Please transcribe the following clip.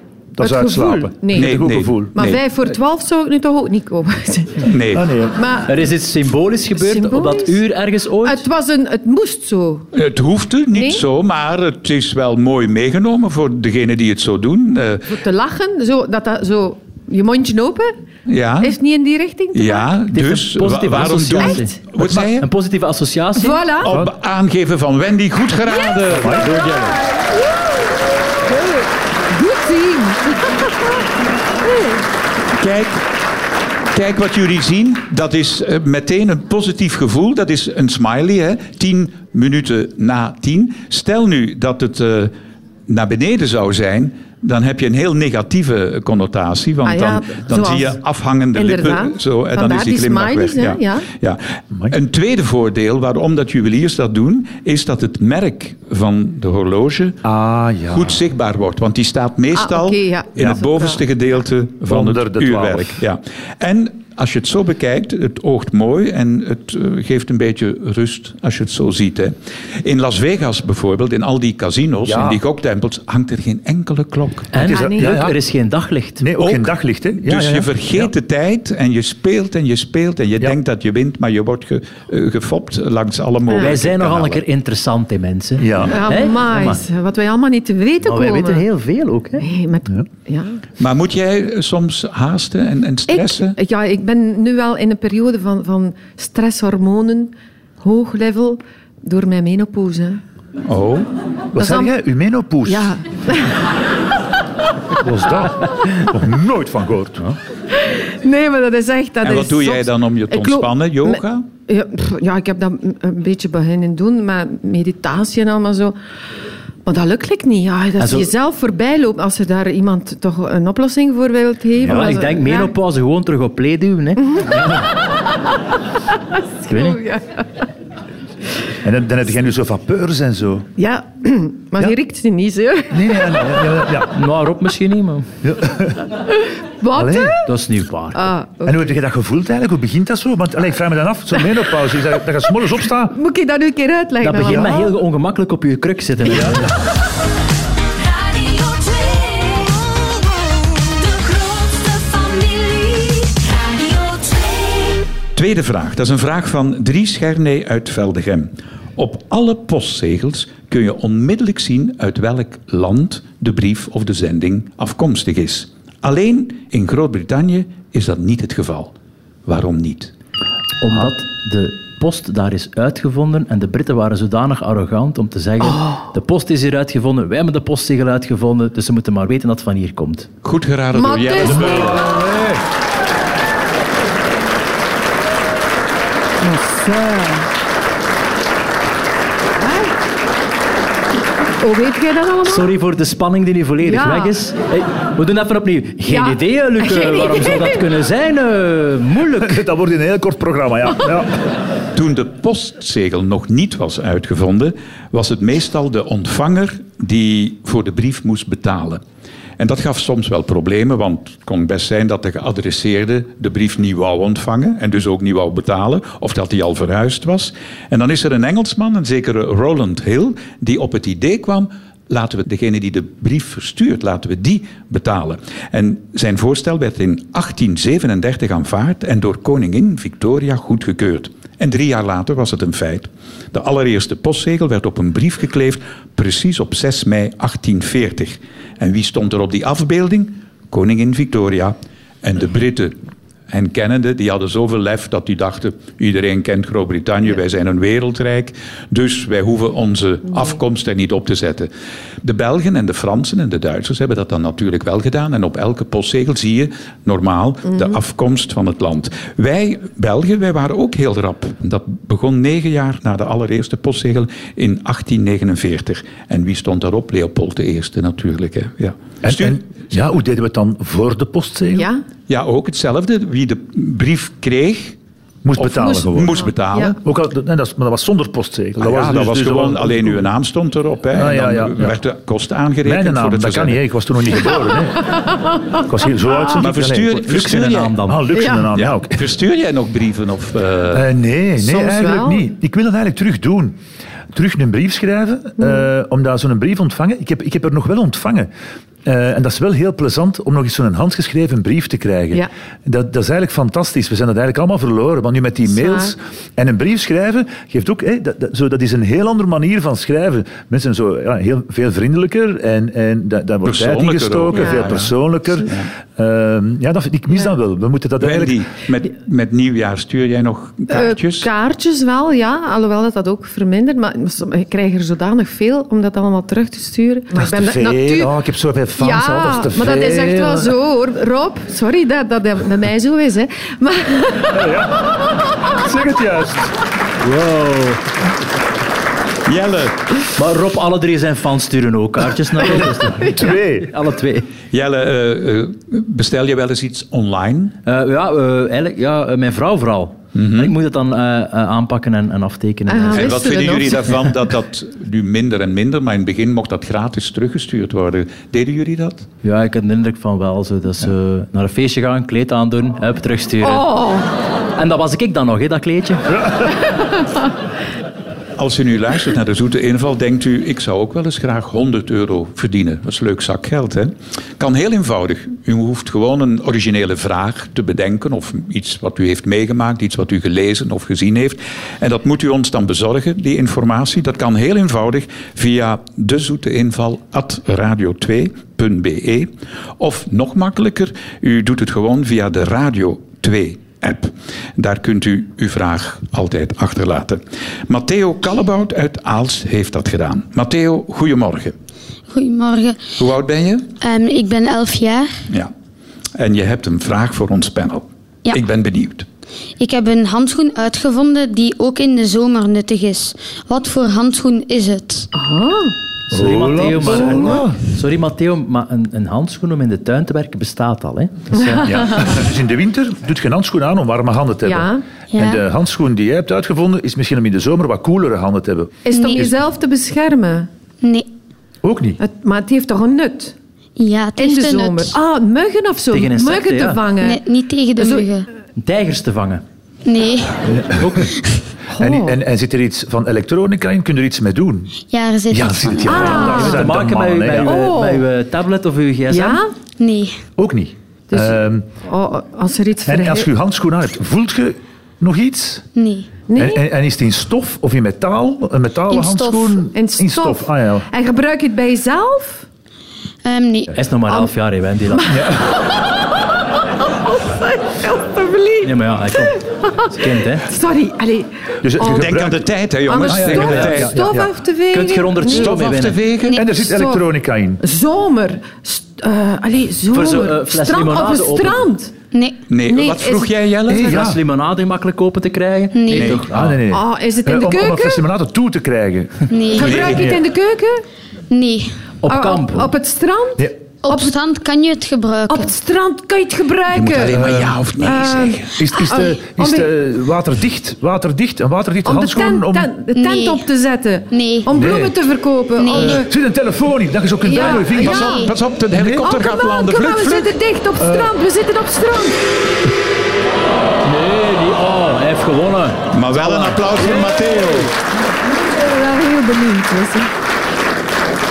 dat is Het gevoel? uitslapen. Nee. Dat is Nee, een goed nee. gevoel. Maar Nee. vijf voor twaalf zou ik nu toch ook niet komen. Nee. Ah, nee. Maar Er is iets symbolisch gebeurd op dat Symbolisch? uur ergens Eh, ooit. het, was een, het moest zo. Het hoeft er niet Nee? zo, maar het is wel mooi meegenomen voor degenen die het zo doen. Eh, Voor te lachen, zo, dat dat zo je mondje open? Ja, Is het niet in die richting? te maken? Ah. ja heeft dus een positieve wa- waarom doen associatie. Echt? Wat zei je? Een positieve associatie. Voilà. Op aangeven van Wendy, goed geraden. Goed team. Kijk, kijk wat jullie zien. Dat is eh, meteen een positief gevoel. Dat is een smiley, hè? Tien minuten na tien. Stel nu dat het eh, naar beneden zou zijn. Dan heb je een heel negatieve connotatie. Want Ah ja, dan, dan zoals- zie je afhangende lippen. Inderdaad. Zo, en dan Vandaar is die die glimlach smileys, weg. hè, ja. Ja. Een tweede voordeel waarom dat juweliers dat doen. Is dat het merk van de horloge Ah ja. goed zichtbaar wordt. Want die staat meestal Ah, oké, ja. in Ja. het bovenste gedeelte van Onder het de uurwerk. 12. Ja. En als je het zo bekijkt, het oogt mooi en het eh, geeft een beetje rust als je het zo ziet. Hè. In Las Vegas bijvoorbeeld, in al die casinos, Ja. in die goktempels, hangt er geen enkele klok. En is- Ah, nee. leuk, Ja, ja. er is geen daglicht. Nee, ook, Ook. geen daglicht, hè? Ja, dus ja, ja. je vergeet de tijd en je speelt en je speelt en je Ja. denkt dat je wint, maar je wordt ge- eh, gefopt langs alle mogelijke Wij zijn nogal een kanalen. keer interessante mensen. Ja. Ja, Hè? maar Maar- wat wij allemaal niet te weten Maar wij komen. weten heel veel ook. Hè? Nee, met, ja. Maar moet jij eh, soms haasten en, en stressen? Ik, ja, ik ben nu wel in een periode van, van stresshormonen, hoog level, door mijn menopauze. hè. Oh, Wat dan- zei jij? Uw menopauze? Ja, Wat was dat? Nog nooit van gehoord. hè? nee, maar dat is echt... Dat En wat is doe jij zot. dan om je te Ik loop- ontspannen? Yoga? Me- Ja, pff, ja, ik heb dat een- een beetje beginnen doen, maar meditatie en allemaal zo. Maar dat lukt like niet. Ja, dat zo- je jezelf voorbij loopt als er daar iemand toch een oplossing voor wilt geven. Ja, Dat ik is- denk ja. menopauze gewoon terug op play duwen. Hè. ik weet niet. Oh, ja. En dan, dan heb jij nu zo vapeurs en zo. Ja, maar Ja. je riekt ze niet, hè? Nee, nee, nee. nee, nee, ja. Nou, Rob misschien niet, maar Wat? Allee. hè? dat is niet waar. Ah, En hoe heb je dat gevoeld eigenlijk? Hoe begint dat zo? Want allee, ik vraag me dan af, zo'n menopauze, is dat, dat je s'morgens opstaat? moet ik dat nu een keer uitleggen? dat begint met allemaal? heel ongemakkelijk op je kruk zitten. Radio 2. De grootste familie. Radio 2. Tweede vraag. Dat is een vraag van Dries Scherney uit Veldegem. Op alle postzegels kun je onmiddellijk zien uit welk land de brief of de zending afkomstig is. Alleen in Groot-Brittannië is dat niet het geval. Waarom niet? Omdat de post daar is uitgevonden en de Britten waren zodanig arrogant om te zeggen Oh. de post is hier uitgevonden, wij hebben de postzegel uitgevonden, dus ze moeten maar weten dat het van hier komt. Goed geraden Maar door Jelle. het is de niet Beul. Hoe weet jij dat allemaal? Sorry voor de spanning die nu volledig Ja. weg is. Hey, we doen even opnieuw. Geen Ja. idee, hè, Luc. Geen eh, Waarom zou dat kunnen zijn? Eh, moeilijk. Dat wordt in een heel kort programma, ja. ja. Toen de postzegel nog niet was uitgevonden, was het meestal de ontvanger die voor de brief moest betalen. En dat gaf soms wel problemen, want het kon best zijn dat de geadresseerde de brief niet wou ontvangen en dus ook niet wou betalen, of dat hij al verhuisd was. En dan is er een Engelsman, een zekere Roland Hill, die op het idee kwam, laten we degene die de brief verstuurt, laten we die betalen. En zijn voorstel werd in 1837 aanvaard en door koningin Victoria goedgekeurd. En drie jaar later was het een feit. De allereerste postzegel werd op een brief gekleefd, precies op 6 mei 1840. En wie stond er op die afbeelding? Koningin Victoria. En de Britten en kennende, die hadden zoveel lef dat die dachten: iedereen kent Groot-Brittannië, wij zijn een wereldrijk, dus wij hoeven onze afkomst er niet op te zetten. De Belgen en de Fransen en de Duitsers hebben dat dan natuurlijk wel gedaan. En op elke postzegel zie je normaal de afkomst van het land. Wij Belgen, wij waren ook heel rap. Dat begon negen jaar na de allereerste postzegel in 1849. En wie stond daarop? Leopold I natuurlijk. Hè. Ja. En, Stuur- en, ja, hoe deden we het dan voor de postzegel? Ja? ja, ook hetzelfde. Wie de brief kreeg, Moest Of betalen moest- gewoon. Moest betalen. Ja. Ook al, nee, dat, is- maar dat was zonder postzegel. Ah ja, dat dus- was dus gewoon dat was- alleen uw naam stond erop. Hè. Ah, en ja, dan ja, ja. werd de kost aangerekend Mijn voor naam, het dat verzend. kan niet. hè. Ik was toen nog niet geboren. Hè. Ik was hier zo uit. zo- Maar verstuur- Nee, verstuur Luxe in de jij- naam dan. Ah, Luxe in de Ja. naam, ja. Ja, oké. verstuur jij nog brieven? Of, eh, Eh, nee, nee Soms eigenlijk wel. niet. Ik wil dat eigenlijk terug doen. Hmm. Terug een brief schrijven, eh, omdat zo'n brief ontvangen... Ik heb, ik heb er nog wel ontvangen. Eh, en dat is wel heel plezant om nog eens zo'n handgeschreven brief te krijgen. Ja. Dat, dat is eigenlijk fantastisch. We zijn dat eigenlijk allemaal verloren. Want nu met die Zwaar. mails en een brief schrijven geeft ook... hè, dat, dat, zo, dat is een heel andere manier van schrijven. Mensen zijn zo ja, heel, veel vriendelijker en, en da, daar wordt tijd in Persoonlijker gestoken. ook, ja. Veel Ja. persoonlijker. Ja, ja dat, ik mis dat wel. We moeten dat Verdi, met, met nieuwjaar stuur jij nog kaartjes? Eh, kaartjes wel, ja. Alhoewel dat dat ook vermindert. Maar ik krijg er zodanig veel om dat allemaal terug te sturen. Maar Dat ik is te ben veel. natuur- Oh, ik heb zoveel fans al, ja, dat is te maar dat is echt wel veel. zo, hoor. Rob, sorry dat dat, dat bij mij zo is, hè. Maar Zeg het juist. Wow. Jelle, Maar Rob, alle drie zijn fans sturen ook kaartjes naar ons. dus toch? Twee. Alle twee. Jelle eh, eh, bestel je wel eens iets online? Eh, ja, eh, eigenlijk, ja, eh, mijn vrouw vooral. En Ik moet het dan eh, eh, aanpakken en, en aftekenen. Mhm. Aha. En Wisten wat we vinden nog? jullie daarvan dat dat nu minder en minder, maar in het begin mocht dat gratis teruggestuurd worden? Deden jullie dat? Ja, ik heb de indruk van wel. Zo, dat ze eh, naar een feestje gaan, kleed aandoen, hup, terugsturen. oh, En dat was ik dan nog, hè, dat kleedje. Als u nu luistert naar de zoete inval, denkt u, ik zou ook wel eens graag 100 euro verdienen. Dat is een leuk zak geld, hè? Kan heel eenvoudig. U hoeft gewoon een originele vraag te bedenken of iets wat u heeft meegemaakt, iets wat u gelezen of gezien heeft. En dat moet u ons dan bezorgen, die informatie. Dat kan heel eenvoudig via dezoeteinval.radio2.be. Of nog makkelijker, u doet het gewoon via de Radio 2 app. Daar kunt u uw vraag altijd achterlaten. Matteo Kallebout uit Aals heeft dat gedaan. Matteo, goedemorgen. Goedemorgen, Hoe oud ben je? Ehm, ik ben 11 jaar. Ja. En je hebt een vraag voor ons panel. Ja. Ik ben benieuwd. Ik heb een handschoen uitgevonden die ook in de zomer nuttig is. Wat voor handschoen is het? Sorry, Hola, Matteo, maar, hola. sorry, Matteo, maar een, een handschoen om in de tuin te werken bestaat al. Hè? Dus, eh, Dus in de winter doet geen handschoen aan om warme handen te hebben. Ja. En de handschoen die jij hebt uitgevonden is misschien om in de zomer wat koelere handen te hebben. is het om Nee. jezelf te beschermen? Nee. Ook niet. Het, maar het heeft toch een nut? Ja, het In heeft de een zomer. nut. Ah, muggen of zo. Tegen insecten, muggen ja. te vangen. Nee, niet tegen de Zo- muggen. tijgers te Ah. vangen. Nee. Ook niet. Oh. En, en, en zit er iets van elektronica in? Kun je er iets mee doen? Ja, er zit Ja, iets zit van. je Ah. Dat Heeft zijn te de maken bij, mannen, uw- hè, bij, ja. uw- Oh. bij uw eh, tablet of uw gsm. Ja? Nee. Ook niet. Dus- Ehm, Oh, als er iets en verhe- als je je handschoen aan hebt, voelt je nog iets? Nee. Nee? En, en, en is het in stof of in metaal? Een metalen In stof. handschoen? In stof. In stof, ah ja. En gebruik je het bij jezelf? Ehm, nee. Hij is nog maar een half jaar, hè, Wendy. Dat- Alsjeblieft. Nee, maar ja, hij komt. Dat is kind, hè. Sorry, allee. Dus Oh. je Denk aan de tijd, hè jongens. Anders Denk stof, aan de ja, tijd. ja. stof af te vegen. Kunt je er onder het Nee. stof Stof mee af te winnen. vegen. Nee. En er zit Stof. elektronica in. Zomer. St- eh, allee, zomer. Voor zo'n, eh, fles strand op limonade een open. strand. Nee. Nee, Nee, wat is vroeg het- jij, Jelle? Een ja. glas limonade makkelijk open te krijgen? Nee. Nee. toch? Ah, nee, nee. Ah, is het in Eh, de om, om een keuken? fles limonade toe te krijgen. Nee. Gebruik je het in de keuken? Nee. Op Ah, kamp. Op, het strand? Ja. Op strand kan je het gebruiken. Op het strand kan je het gebruiken. Je moet alleen maar ja of nee Eh, zeggen. Is, is, Ah, de, om is de- de waterdicht, waterdicht, een waterdichte Om de handschoen? tent, Om... tent- de tent Nee. op te zetten. Nee. Om Nee. bloemen te verkopen. Om, Nee. eh, Zit een telefoon in, dat je zo kunt Ja, duimen. je vingers. ja. Pas op, pas op, de helikopter oh, gaat come on, landen. come on, Vlug, we vlug. zitten dicht op strand. We zitten op strand. Nee, die, oh, hij heeft gewonnen. Maar wel eh, een applaus voor Matteo. Ik ben wel heel benieuwd. Dus.